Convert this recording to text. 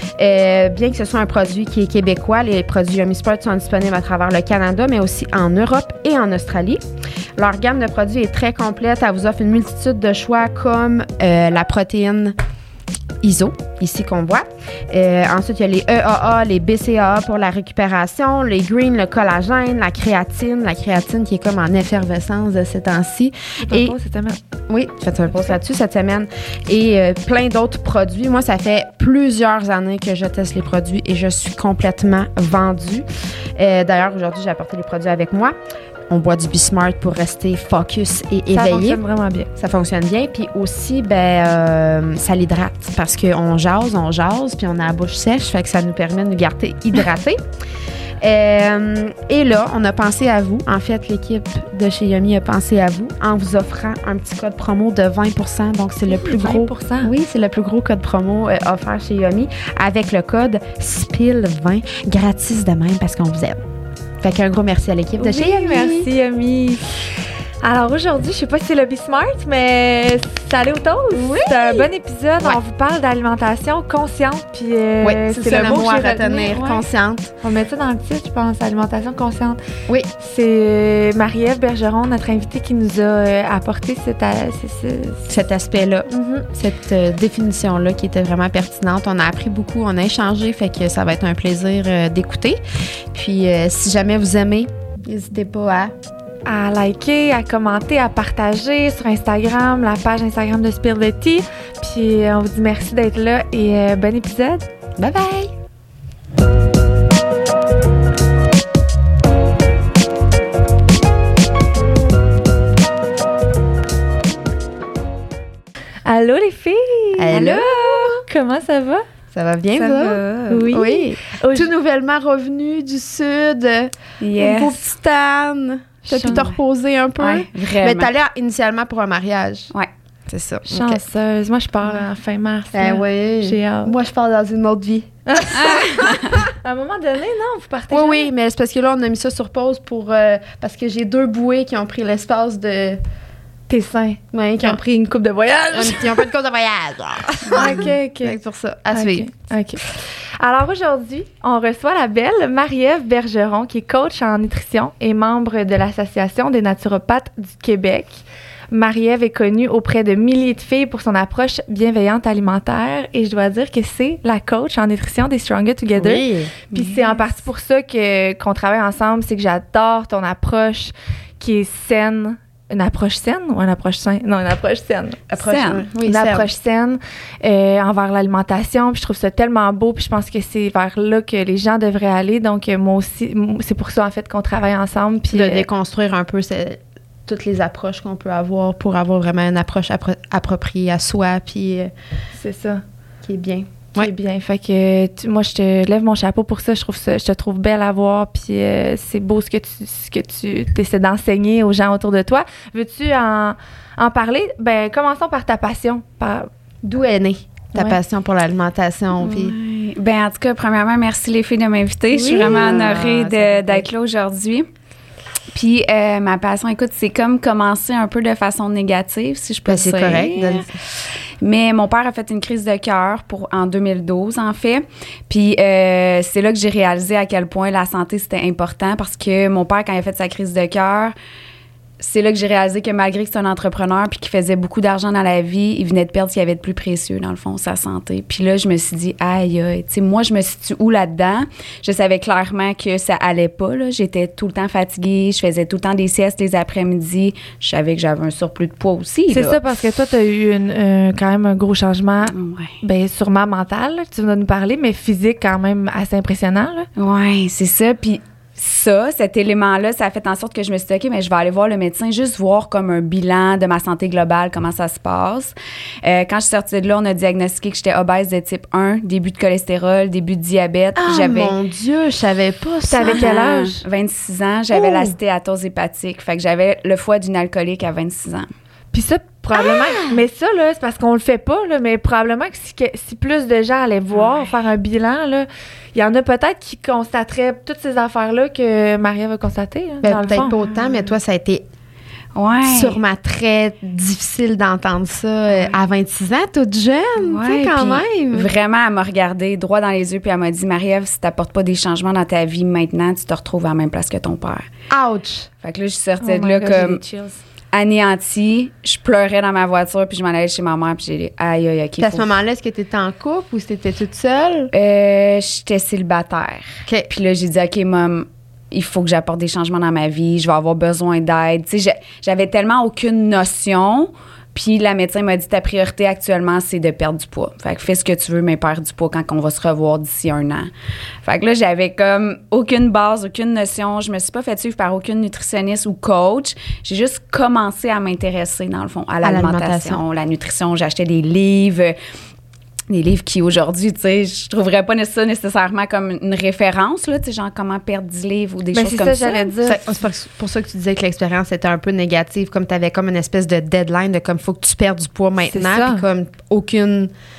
Euh, bien que ce soit un produit qui est québécois, les produits Yummy Sport sont disponibles à travers le Canada, mais aussi en Europe et en Australie. Leur gamme de produits est très complète. Elle vous offre une multitude de choix comme euh, la protéine ISO, ici qu'on voit. Euh, ensuite, il y a les EAA, les BCAA pour la récupération, les green, le collagène, la créatine, la créatine qui est comme en effervescence de ces temps-ci. Et cette semaine. Oui, faites un post là-dessus cette semaine. Et euh, plein d'autres produits. Moi, ça fait plusieurs années que je teste les produits et je suis complètement vendue. Euh, D'ailleurs, aujourd'hui, j'ai apporté les produits avec moi. On boit du Bismart pour rester focus et éveillé. Ça fonctionne vraiment bien. Ça fonctionne bien. Puis aussi, ben, euh, ça l'hydrate parce qu'on jase, on jase, puis on a la bouche sèche, fait que ça nous permet de nous garder hydratés. Euh, et là, on a pensé à vous. En fait, l'équipe de chez Yummy a pensé à vous en vous offrant un petit code promo de 20% Donc, c'est le plus 20%. gros. Oui, c'est le plus gros code promo euh, offert chez Yummy avec le code SPIL20 gratis de même parce qu'on vous aime. Fait qu'un gros merci à l'équipe de oui, chez Yummy. Merci, Yummy. Alors aujourd'hui, je sais pas si c'est le Be Smart, mais ça allait au toast. Oui. C'est un bon épisode. Ouais. On vous parle d'alimentation consciente. Puis euh, oui, c'est ça le mot à que j'ai retenu. retenir, Ouais. consciente. On met ça dans le titre, je pense, alimentation consciente. Oui. C'est euh, Marie-Ève Bergeron, notre invitée, qui nous a euh, apporté Cet aspect-là. Mhm. cette euh, définition-là qui était vraiment pertinente. On a appris beaucoup, on a échangé, fait que ça va être un plaisir euh, d'écouter. Puis, si jamais vous aimez, n'hésitez pas à. À liker, à commenter, à partager sur Instagram, la page Instagram de Spill the Tea. Puis euh, on vous dit merci d'être là et euh, bon épisode. Bye bye! Allô les filles! Allô? Comment ça va? Ça va bien, Ça va, oui. Tout nouvellement revenu du Sud. Yes. Tan. T'as pu te reposer un peu? Ouais, Mais vraiment. t'allais initialement pour un mariage. Ouais. C'est ça. Chanceuse. Moi, je pars en fin mars. Ben là. oui. J'ai hâte. Moi, je pars dans une autre vie. À un moment donné, non, vous partez. Oui, jamais? oui, mais c'est parce que là, on a mis ça sur pause pour. euh, parce que j'ai deux bouées qui ont pris l'espace de. Tes seins. Ouais, Qui ont pris une coupe de voyage. Ils ont fait une course de voyage. ok, Fait ok. que C'est pour ça. À Ok, suivre. OK. Alors aujourd'hui, on reçoit la belle Marie-Ève Bergeron, qui est coach en nutrition et membre de l'Association des naturopathes du Québec. Marie-Ève est connue auprès de milliers de filles pour son approche bienveillante alimentaire et je dois dire que c'est la coach en nutrition des Stronger Together. Oui. Puis c'est en partie pour ça que qu'on travaille ensemble, c'est que j'adore ton approche qui est saine. Une approche saine ou une approche saine? Non, une approche saine Approche. Saine. Oui, une saine. approche saine euh, envers l'alimentation. Puis je trouve ça tellement beau. Puis je pense que c'est vers là que les gens devraient aller. Donc euh, moi aussi, c'est pour ça en fait qu'on travaille ensemble. Puis de euh, déconstruire un peu ce- toutes les approches qu'on peut avoir pour avoir vraiment une approche appro- appropriée à soi, puis euh, c'est ça. qui est bien. Ouais. bien. Fait que tu- moi je te lève mon chapeau pour ça. Je trouve ça, je te trouve belle à voir. Puis euh, c'est beau ce que tu ce que tu essaies d'enseigner aux gens autour de toi. Veux-tu en, en parler? Ben commençons par ta passion. Par, D'où est née ta Ouais. passion pour l'alimentation? puis- Ouais. Ben, en tout cas, premièrement, merci les filles de m'inviter. Je suis vraiment Ah, honorée fait d'être là aujourd'hui. Puis, euh, ma passion, écoute, c'est comme commencer un peu de façon négative, si je peux Ben, c'est correct. de- Mais mon père a fait une crise de cœur pour en 2012 en fait. Puis euh, c'est là que j'ai réalisé à quel point la santé c'était important parce que mon père quand il a fait sa crise de cœur, c'est là que j'ai réalisé que malgré que c'est un entrepreneur puis qu'il faisait beaucoup d'argent dans la vie, il venait de perdre ce qu'il y avait de plus précieux dans le fond, sa santé. Puis là, je me suis dit aïe aïe, tu sais moi je me situe où là-dedans? Je savais clairement que ça allait pas là, j'étais tout le temps fatiguée, je faisais tout le temps des siestes les après-midi, je savais que j'avais un surplus de poids aussi. c'est ça parce que toi tu as eu une, euh, quand même un gros changement. Ouais. Ben, sûrement mental, là, que tu vas nous parler, mais physique quand même assez impressionnant. Là. Ouais, c'est ça. Puis ça, cet élément-là, ça a fait en sorte que je me suis dit, OK, mais je vais aller voir le médecin, juste voir comme un bilan de ma santé globale, comment ça se passe. Euh, quand je suis sortie de là, on a diagnostiqué que j'étais obèse de type 1, début de cholestérol, début de diabète. Ah, j'avais mon Dieu, je savais pas ça. T'avais quel âge? 26 ans, j'avais Oh. la stéatose hépatique. Fait que j'avais le foie d'une alcoolique à 26 ans. Puis ça, probablement. Ah! Mais ça, là, c'est parce qu'on le fait pas, là, mais probablement que si, que- si plus de gens allaient voir, faire un bilan, là, il y en a peut-être qui constateraient toutes ces affaires-là que Maria va constater. hein, Ben, Peut-être fond. pas autant, mais toi, ça a été Ouais. sûrement très difficile d'entendre ça euh, à 26 ans, toute jeune, tu sais, Ouais, quand même. Vraiment, elle m'a regardé droit dans les yeux, puis elle m'a dit Marie-Ève, si t'apportes pas des changements dans ta vie maintenant, tu te retrouves à la même place que ton père. Ouch! Fait que là, je suis sortie Oh de là God, j'ai comme. Anéantie. Je pleurais dans ma voiture, puis je m'en allais chez ma mère, puis j'ai dit aïe, aïe, ok. À ce moment-là, est-ce que tu étais en couple ou c'était toute seule? Euh, J'étais célibataire. Puis là, j'ai dit, OK, maman, il faut que j'apporte des changements dans ma vie, je vais avoir besoin d'aide. Tu sais, j'avais tellement aucune notion. Puis la médecin m'a dit, ta priorité actuellement, c'est de perdre du poids. Fait que fais ce que tu veux, mais perds du poids quand on va se revoir d'ici un an. Fait que là, j'avais comme aucune base, aucune notion. Je me suis pas fait suivre par aucune nutritionniste ou coach. J'ai juste commencé à m'intéresser, dans le fond, à l'alimentation. l'alimentation, la nutrition. J'achetais des livres des livres qui aujourd'hui, tu sais, je trouverais pas ça nécessairement comme une référence, là, tu sais, genre comment perdre 10 livres ou des Ben, choses comme ça, ça. j'allais dire. Ça- C'est pour ça que tu disais que l'expérience était un peu négative, comme tu avais comme une espèce de deadline de comme faut que tu perdes du poids maintenant, puis comme aucune